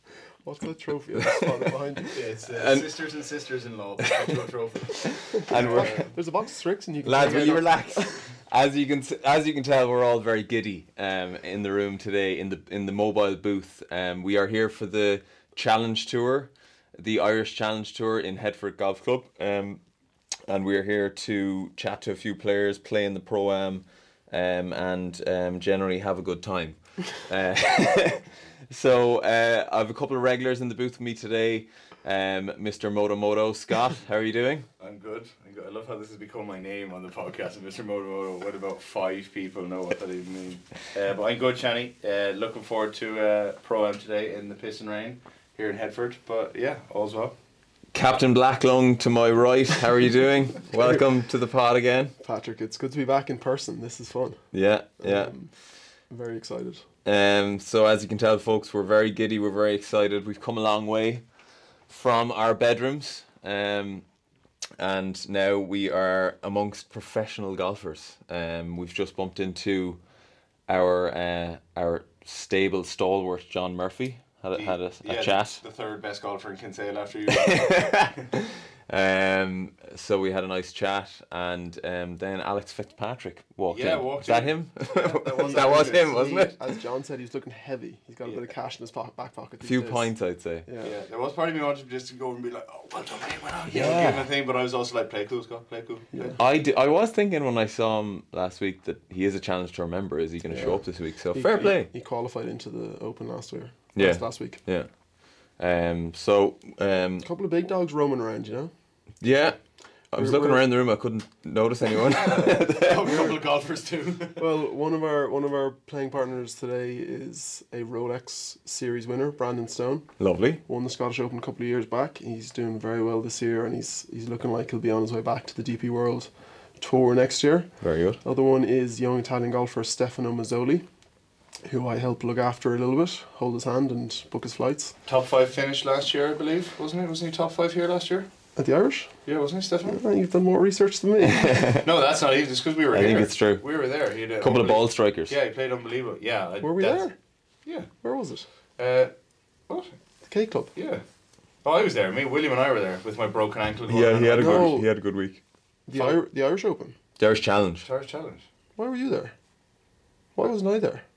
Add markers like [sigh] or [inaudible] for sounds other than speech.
What's that trophy that's falling behind you? Yeah, it's uh, And- sisters and sisters-in-law. that's what [laughs] drove it. And we're Uh, There's a box of tricks and you can lads, take will it you out. relax? [laughs] As you can s- as you can tell, we're all very giddy um, in the room today in the in the mobile booth. Um, we are here for the Challenge Tour, the Irish Challenge Tour in Headford Golf Club, um, and we're here to chat to a few players, play in the pro am, um, and um, generally have a good [laughs] time. Uh, [laughs] so uh, I have a couple of regulars in the booth with me today. Um, Mr. Motomoto Scott, how are you doing? I'm good. I'm good. I love how this has become my name on the podcast, Mr. Motomoto. What about five people know what that even means? Uh, but I'm good, Channy. Uh, looking forward to uh, Pro Am today in the piss and rain here in Headford. But yeah, all's well. Captain Blacklung to my right. How are you doing? Welcome to the pod again. Patrick, it's good to be back in person. This is fun. Yeah, yeah. Um, I'm very excited. Um, so as you can tell, folks, we're very giddy. We're very excited. We've come a long way from our bedrooms, um, and now we are amongst professional golfers. Um, we've just bumped into our uh, our stable stalwart John Murphy. Had a, had a, a Yeah, chat. The third best golfer in Kinsale after [laughs] you. Um, so we had a nice chat, and um, then Alex Fitzpatrick walked Yeah, in. walked was that in. him? [laughs] that that was, was him, Alex. wasn't He- it? As John said, he's looking heavy. He's got a bit of cash in his po- back pocket. A these few days. pints, I'd say. Yeah. yeah, there was part of me wanted just to go over and be like, oh, well done, mate, well done. Yeah. Yeah. Give him a thing, but I was also like, play cool, Scott, play cool. play cool. I, d- I was thinking when I saw him last week that he is a challenge to remember. Is he going to show Yeah. up this week? So He- fair he- play. He, qualified into the Open last year. Yeah. Last, last week. Yeah. Um. So um. A couple of big dogs roaming around, you know? Yeah. I was We're- looking we're- around the room. I couldn't notice anyone. [laughs] Oh, [laughs] a couple of golfers too. Well, one of our one of our playing partners today is a Rolex Series winner, Brandon Stone. Lovely. won the Scottish Open a couple of years back. He's doing very well this year, and he's he's looking like he'll be on his way back to the DP World Tour next year. Very good. Other one is young Italian golfer Stefano Mazzoli, who I helped look after a little bit, hold his hand, and book his flights [laughs] top five finish last year, I believe, wasn't it? Wasn't he top five here last year? at the Irish. Yeah, wasn't he, Stefan? Oh, You've done more research than me. [laughs] No, that's not even. It's because we were I here. think it's true. We were there. He had A couple of ball strikers. Yeah, he played unbelievable. Yeah. I- Were we that's- there? Yeah. Where was it? Uh, what? The K Club. Yeah. Oh, I was there. Me, William, and I were there with my broken ankle. going on a good- No. he had a good week. The, Fine. Ir- the Irish Open. There's challenge. Guitar oh, challenge. Why were you there? Why wasn't I there?